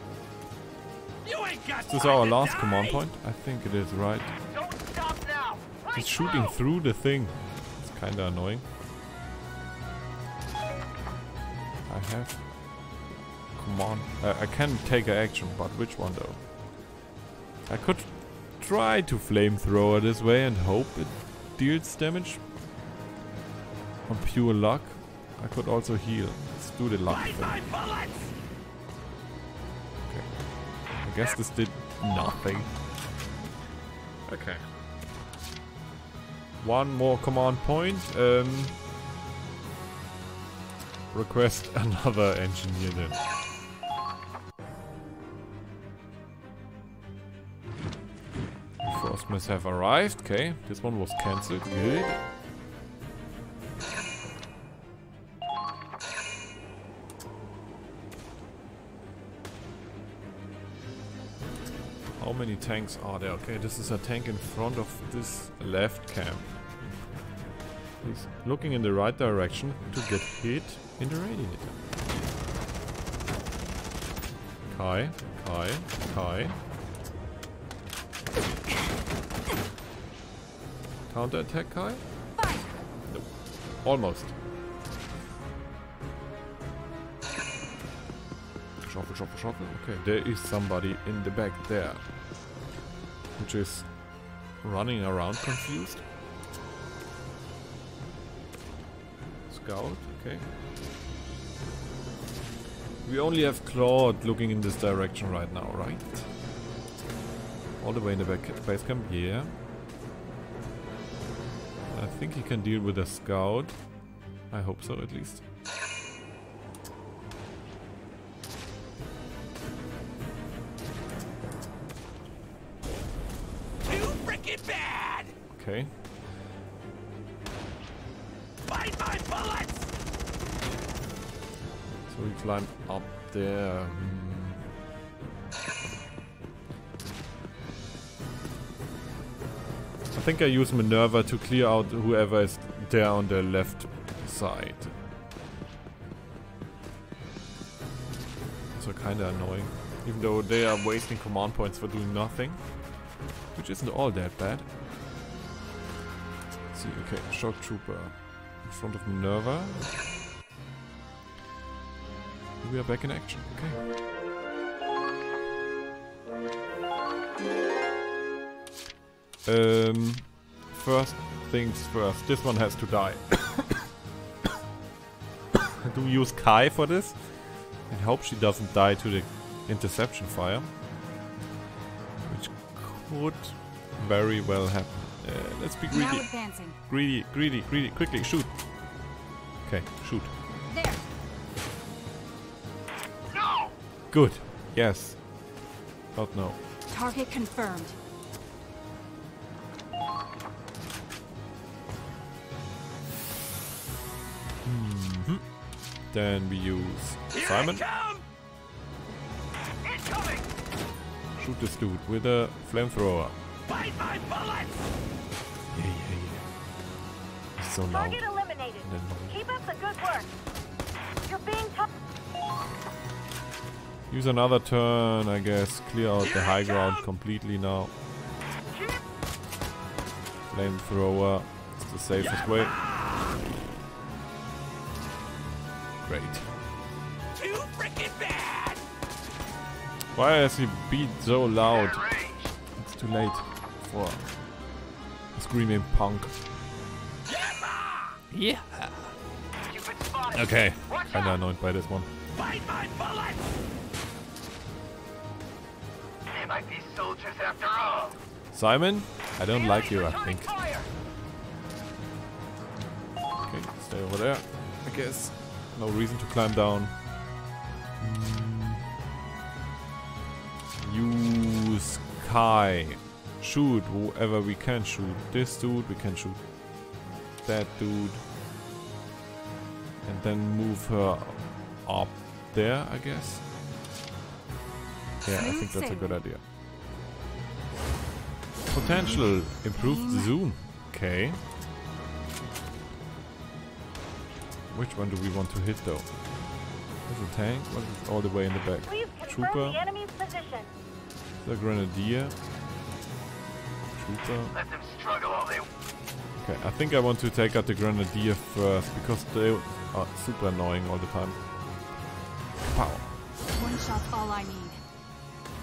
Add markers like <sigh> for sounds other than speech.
This is this our last command point? I think it is, right? He's shooting through. through the thing. It's kinda annoying. I have command. Uh, I can take an action, but which one though? I could try to flamethrower this way and hope it deals damage. On pure luck. I could also heal. Let's do the luck thing. Guess this did nothing. Okay. One more command point. Um, request another engineer then. Must have arrived. Okay, this one was cancelled. Good. Many tanks are there? Okay, this is a tank in front of this left camp. He's looking in the right direction to get hit in the radiator. Kai, Kai, Kai. Counter attack Kai? Nope. Almost. Shuffle, shuffle, shuffle. Okay, there is somebody in the back there. Which is running around confused. Scout, okay. We only have Claude looking in this direction right now, right? All the way in the back base camp, yeah. I think he can deal with a scout. I hope so, at least. Hmm. I think I use Minerva to clear out whoever is there on the left side. So kinda annoying. Even though they are wasting command points for doing nothing. Which isn't all that bad. Let's see, okay, shock trooper in front of Minerva. We are back in action. Okay. Um, first things first. This one has to die. <coughs> Do we use Kai for this? And hope she doesn't die to the interception fire. Which could very well happen. Uh, let's be greedy. Greedy, greedy, greedy. Quickly, shoot. Okay, shoot. Good. Yes. Not no. Target confirmed. Mm-hmm. Then we use Here Simon. I come! Incoming! Shoot this dude with a flamethrower. Bite my bullets! Yeah, yeah, yeah. He's so loud. Target eliminated. Keep up the good work. You're being tough. Use another turn, I guess. Clear out the high ground completely now. Flamethrower. It's the safest way. Great. Too freaking bad! Why has he beat so loud? It's too late for a screaming punk. You've been spotted. Okay. Watch Kinda annoyed by this one. Simon, I don't like you, I think. Okay, stay over there. I guess. No reason to climb down. Mm. Use Kai. Shoot whoever we can shoot. This dude, we can shoot that dude. And then move her up there, I guess. Yeah, I think that's a good idea. Potential improved zoom. Okay. Which one do we want to hit though? There's a tank. What is all the way in the back? Trooper. the enemy's position. The grenadier. Trooper. Let them struggle all they Okay, I think I want to take out the grenadier first because they are super annoying all the time. Pow. One shot's all I need.